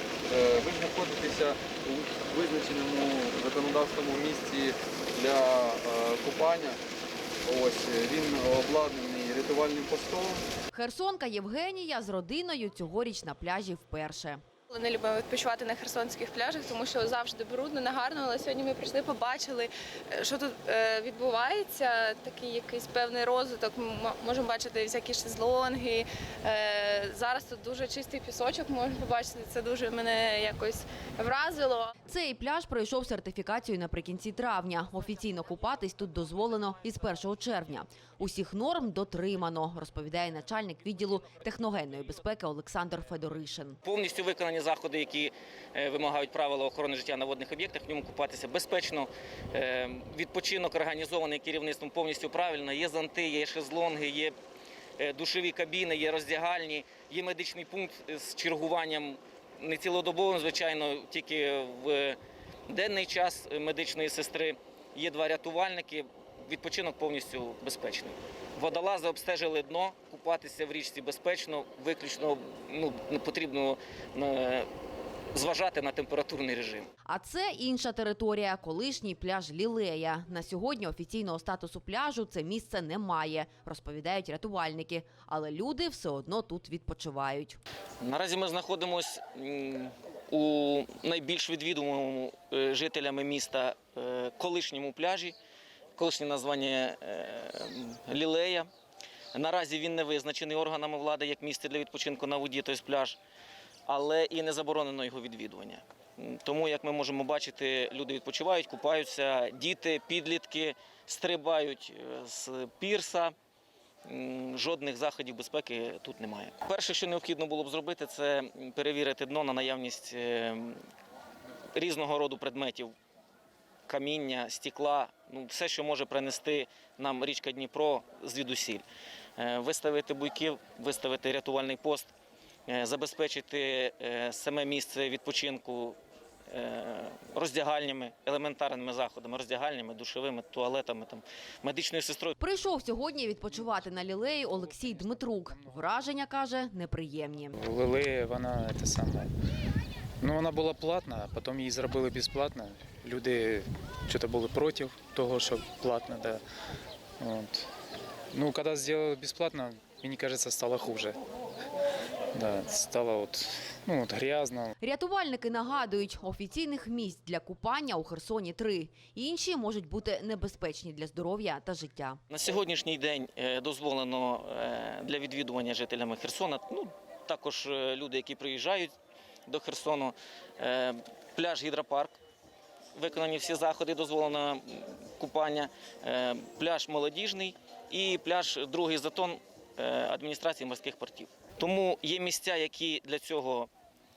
Е, Ви знаходитеся у визначеному законодавському місці для е, купання. Ось він обладнаний рятувальним постом. Херсонка Євгенія з родиною цьогоріч на пляжі вперше. Не любимо відпочивати на херсонських пляжах, тому що завжди брудно, негарно. Але сьогодні ми прийшли, побачили, е, що тут е, відбувається. Такий якийсь певний розвиток. Ми можемо бачити всякі шезлонги. Е, Зараз тут дуже чистий пісочок. Можемо побачити. Це дуже мене якось вразило. Цей пляж пройшов сертифікацію наприкінці травня. Офіційно купатись тут дозволено із 1 червня. Усіх норм дотримано, розповідає начальник відділу техногенної безпеки Олександр Федоришин. Повністю виконані заходи, які е, вимагають правила охорони життя на водних об'єктах, в ньому купатися безпечно. Е, Відпочинок організований керівництвом повністю правильно. Є зонти, є шезлонги, є е, душові кабіни, є роздягальні, є медичний пункт з чергуванням не цілодобовим, звичайно, тільки в денний час медичної сестри. Є два рятувальники. Відпочинок повністю безпечний. Водолази обстежили дно, купатися в річці безпечно, виключно ну, потрібно е, зважати на температурний режим. А це інша територія, колишній пляж Лілея. На сьогодні офіційного статусу пляжу це місце не має, розповідають рятувальники. Але люди все одно тут відпочивають. Наразі ми знаходимося у найбільш відвідуваному е, жителями міста е, колишньому пляжі, колишнє названня е, Лілея. Наразі він не визначений органами влади як місце для відпочинку на воді, тобто пляж, але і не заборонено його відвідування. Тому, як ми можемо бачити, люди відпочивають, купаються, діти, підлітки стрибають е, з пірса. Жодних заходів безпеки тут немає. Перше, що необхідно було б зробити, це перевірити дно на наявність е, різного роду предметів, каміння, стекла, ну все, що може принести нам річка Дніпро звідусіль. Е, Виставити буйків, виставити рятувальний пост, е, забезпечити е, саме місце відпочинку роздягальнями, елементарними заходами, роздягальнями, душовими, туалетами, там, медичною сестрою. Прийшов сьогодні відпочивати на лілеї Олексій Дмитрук. Враження каже неприємні. Лили, вона те саме. Ну, вона була платна, а потім її зробили безплатно. Люди що-то були проти того, що платно, да. От. Ну, коли зробили безплатно, мені кажется, стало хуже. Да, стало от, ну, от грязно, Рятувальники нагадують, офіційних місць для купання у Херсоні три. Інші можуть бути небезпечні для здоров'я та життя. На сьогоднішній день е, дозволено е, для відвідування жителями Херсона, ну також е, люди, які приїжджають до Херсону, пляж гідропарк. Виконані всі заходи, дозволено купання, е, пляж молодіжний і пляж другий затон е, адміністрації морських портів. Тому є місця, які для цього